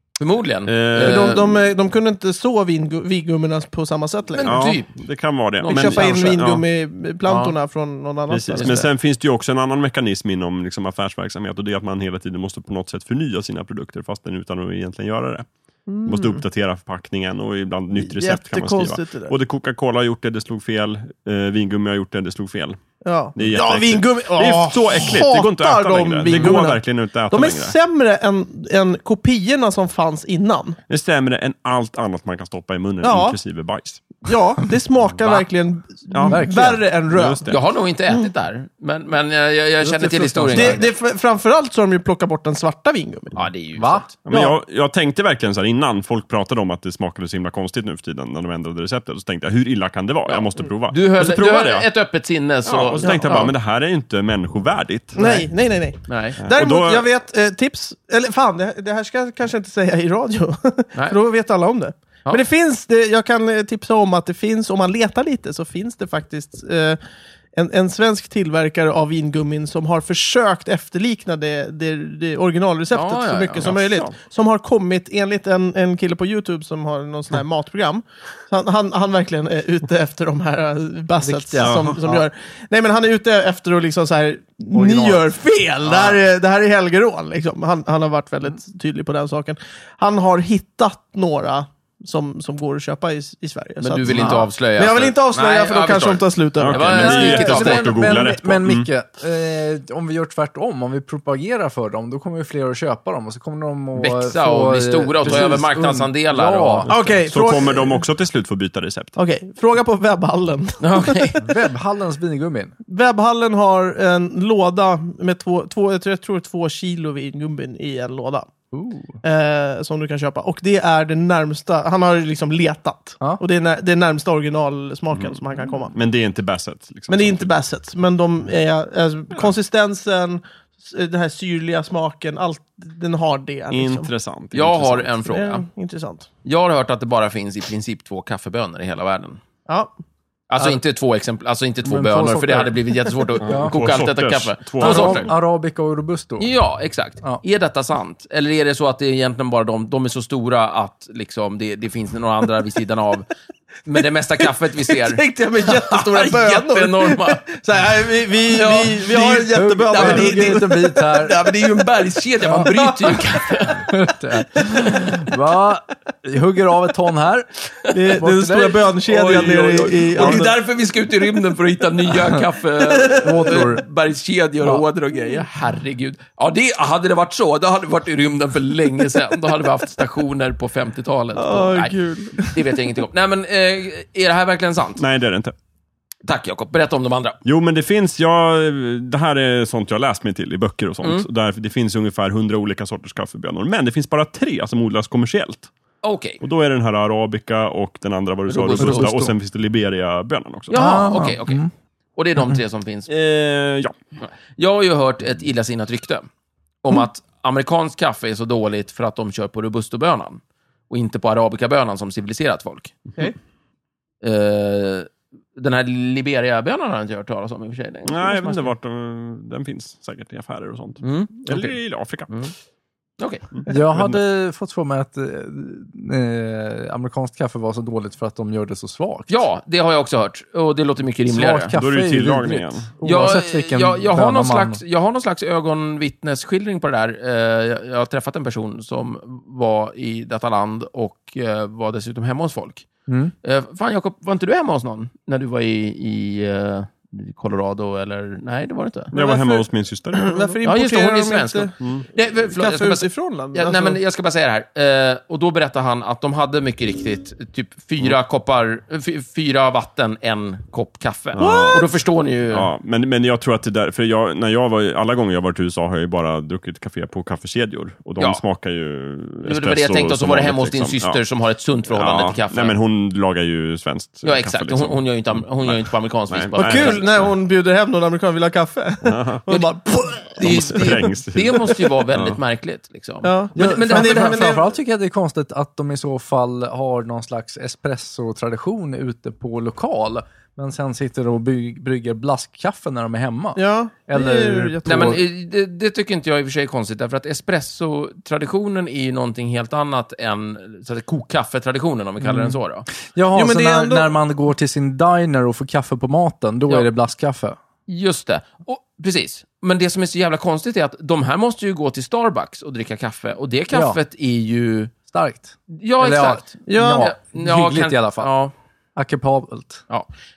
Förmodligen. Eh, För Eh, De, de, de kunde inte så vingu- vingummorna på samma sätt längre. Men- Ja, typ. det kan vara det. Någon Men, Men- köpa in kanske, ja. vingummiplantorna från någon annanstans. Precis. Men sen finns det ju också en annan mekanism inom liksom affärsverksamhet och det är att man hela tiden måste på något sätt förnya sina produkter fastän utan att egentligen göra det. Måste uppdatera förpackningen och ibland nytt recept kan man Mm. Jättekonstigt det skriva. där. Både Coca-Cola har gjort det, det slog fel. Eh, vingummi har gjort det, det slog fel. Ja, Det är ja jätteäckligt. vingummi! Det är Åh, så äckligt. Det går inte att äta hatar de längre. Det går vingummorna. verkligen inte att äta De är längre. sämre än, än kopiorna som fanns innan. Det är sämre än allt annat man kan stoppa i munnen, Ja. inklusive bajs. Ja, det smakar Va? verkligen Ja, värre än röd. Just jag har nog inte ätit där, men, men jag, jag, jag känner till historien. Det, det, är framförallt så har de ju plockat bort den svarta vingummin. Ja, det är ju Va? uselt. Ja, Men jag, jag tänkte verkligen så här innan folk pratade om att det smakade så himla konstigt nu för tiden när de ändrade receptet. Så tänkte jag, hur illa kan det vara? Jag måste prova. Du höll, och så du höll provade jag. ett öppet sinne. Så, ja, och så tänkte Ja. jag bara, men det här är ju inte människovärdigt. Nej, nej, nej. nej. Nej. Däremot, Och då- jag vet eh, tips, eller fan, det, det här ska jag kanske inte säga i radio, Nej. för då vet alla om det. Ja. Men det finns, det, jag kan eh, tipsa om att det finns, om man letar lite, så finns det faktiskt eh, en, en svensk tillverkare av vingummin som har försökt efterlikna det, det, det originalreceptet Ja, ja, så ja. mycket som Jaså. möjligt. Alltså. Som har kommit, enligt en, en kille på YouTube som har någon sån här matprogram, så han, han, han verkligen är ute efter de här eh, bassets Riktiga. som, som Ja. gör... Nej men han är ute efter att liksom så här, Original. ni gör fel! Det, här är, det här är helgerån. Liksom. Han, han har varit väldigt tydlig på den saken. Han har hittat några som, som går att köpa i, i Sverige. så Men du att- vill inte Ja. avslöja? Men jag vill för- inte avslöja Nej, för då jag kanske förstår. de tar slut över. Okej, men det är ju Ja, jättesvårt men- att googla men, rätt på. Men Mm. Micke, eh, om vi gör tvärtom, om vi propagerar för dem, då kommer ju fler att köpa dem och så kommer de att Växa få, och bli eh, stora och ta precis, över marknadsandelar un- och- Ja, Okej, Så frå- kommer de också till slut få byta recept. Okej, fråga på webbhallen. Okej. webbhallens vingummin. Webbhallen har en låda med två, två, jag tror två kilo vingumbin i en låda. Eh, som du kan köpa. Och det är det närmsta, han har liksom letat. Ja. Och det är, när, det är närmsta originalsmaken som han kan komma. Men det är inte Bassett. Liksom. Men det är inte Bassett. Men de är, alltså, konsistensen, s- den här syrliga smaken, allt, den har det. Liksom. Intressant. Jag har intressant. en Det är fråga. intressant. Jag har hört att det bara finns i princip två kaffebönor i hela världen. Ja. Alltså inte två exempel, alltså inte två Men två bönor, för det sorter. hade blivit jättesvårt att Ja. koka Två allt detta sorters. kaffe. Två Två, Arab- sorter. Ara- Arabica och Robusto. Ja, exakt. Ja. Är detta sant? Eller är det så att det är egentligen bara de, de är så stora att liksom, det, det finns några andra vid sidan av? Men det mesta kaffet vi ser... Tänkte jag med jättestora bönor. Jätteenorma. Så här, vi, vi, Ja, vi, vi har en jättebön. men Hugg- där det- hugger en liten bit här. Ja, men det är ju en bergskedja, man bryter ju kaffe. Va? Vi hugger av ett ton här. Det är Bort den till stora dig. bönkedjan Oj, nere oj, oj. i... i Och det är därför vi ska ut i rymden, för att hitta nya Ådror. kaffebergskedjor och ådror och grejer. Herregud. Ja, det, hade det varit så, då hade vi varit i rymden för länge sedan. Då hade vi haft stationer på 50-talet. Åh, Nej, kul. det vet jag ingenting om. Nej, men eh, är det här verkligen sant? Nej, det är det inte. Tack, Jakob. Berätta om de andra. Jo, men det finns, jag, det här är sånt jag läst mig till i böcker och sånt. Där det finns ungefär hundra olika sorters kaffebönor. Men det finns bara tre som odlas kommersiellt. Okej. Och då är det den här arabica och den andra, vad du sa, Robusta. robusta. Och Robusta. sen finns det liberia-bönan också. Jaha, Ah. okej, okej. Mm. Och det är de tre som finns. Eh, ja. Jag har ju hört ett illasinnat rykte om Mm. att amerikanskt kaffe är så dåligt för att de kör på robustobönan och inte på arabicabönan som civiliserat folk. Okej. Eh, den här Liberiabönan har jag inte hört talas om i och för sig. Den- Nej, jag vet inte vart de, den finns. Säkert i affärer och sånt. Mm, Eller okej. i Afrika. Okej. Jag hade fått för mig att eh, eh, amerikanskt kaffe var så dåligt för att de gör det så svagt. Ja, det har jag också hört. Och det låter mycket rimligare. Svagt kaffe Då är det ju ju tillagningen. vidrigt, Jag, Oavsett vilken jag, jag, har böna någon man- slags, jag har någon slags ögonvittnesskildring på det där. Eh, jag, jag har träffat en person som var i detta land och eh, var dessutom hemma hos folk. Mm. Eh, fan Jakob, var inte du hemma hos någon när du var i, i eh, Colorado? Eller? Nej, det var det inte. Jag var hemma alltså- varför- hos min syster. Varför Ja, just det, importerar hon är de svensk. inte Nej, för- förlåt, jag kaffe ska bara, utifrån landet? Ja, Alltså, nej, men jag ska bara säga det här. Eh, och då berättar han att de hade mycket riktigt typ fyra Mm. koppar, fy- fyra vatten, en kopp kaffe. Och då förstår ni ju. Ja, men, men jag tror att det där, för jag, när jag var, alla gånger jag varit i USA har jag ju bara druckit kafé på kaffekedjor. Och de Ja. smakar ju det var det jag tänkte och så som var det vanligt, hemma hos din liksom. syster Ja. som har ett sunt förhållande till kaffe. Nej, men hon lagar ju svenskt ja, exakt. kaffe. Liksom. Hon, hon gör ju inte, am- hon gör ju inte på amerikansk vis. Nej. bara. Vad kul när hon bjuder hem någon amerikan och vill ha kaffe. och bara... Det, sprängs. det, det måste ju vara väldigt märkligt. Liksom. Ja. Men, men, det, men det- fram- men det- framförallt tycker jag det är konstigt att de i så fall har någon slags espresso-tradition ute på lokal, men sen sitter och by- brygger blaskkaffe när de är hemma. Ja, Eller- det är ju jättebra. Nej, men, eh, det, det tycker inte jag i och för sig är konstigt, därför att espresso-traditionen är ju någonting helt annat än så att, kokkaffetraditionen, om vi kallar Mm. den så. Då. Jaha, Jo, men så det är när, ändå- när man går till sin diner och får kaffe på maten, då Ja. är det blaskkaffe. Just det. Och, precis. Men det som är så jävla konstigt är att de här måste ju gå till Starbucks och dricka kaffe. Och det kaffet är ju... Starkt. Ja, Eller ja, exakt. ja, hyggligt i alla fall. Ja. Akapabelt. Ja,